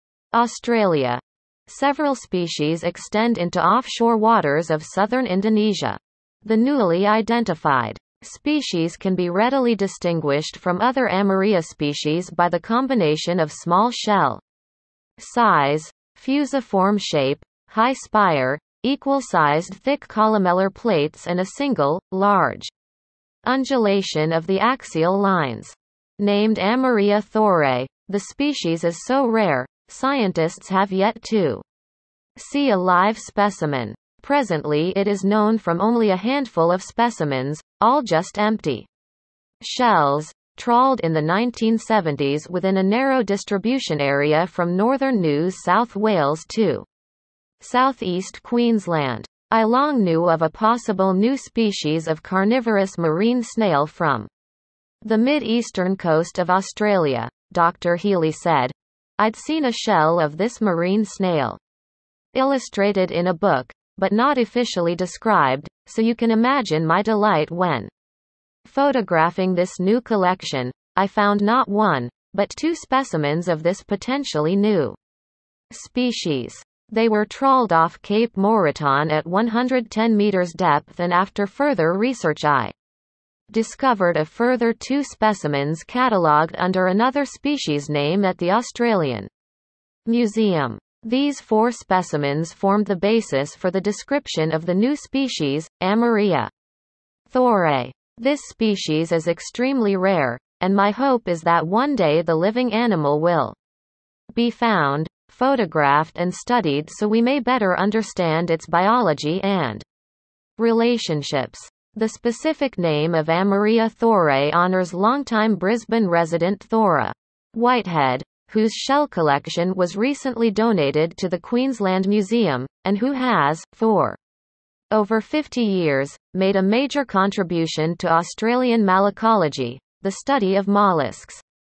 Australia. Several species extend into offshore waters of southern Indonesia. The newly identified species can be readily distinguished from other Amoria species by the combination of small shell size, fusiform shape, high spire, equal-sized thick columellar plates and a single, large undulation of the axial lines. Named Amoria thorae, the species is so rare, scientists have yet to see a live specimen. Presently it is known from only a handful of specimens, all just empty shells, trawled in the 1970s within a narrow distribution area from northern New South Wales to southeast Queensland. I long knew of a possible new species of carnivorous marine snail from the mid-eastern coast of Australia, Dr. Healy said. I'd seen a shell of this marine snail. Illustrated in a book, but not officially described, so you can imagine my delight when photographing this new collection, I found not one, but two specimens of this potentially new species. They were trawled off Cape Moreton at 110 meters depth and after further research I discovered a further two specimens catalogued under another species name at the Australian Museum. These four specimens formed the basis for the description of the new species, Amoria thorae. This species is extremely rare, and my hope is that one day the living animal will be found, photographed and studied so we may better understand its biology and relationships. The specific name of Amoria thorae honors longtime Brisbane resident Thora Whitehead, whose shell collection was recently donated to the Queensland Museum, and who has, for over 50 years, made a major contribution to Australian malacology, the study of mollusks.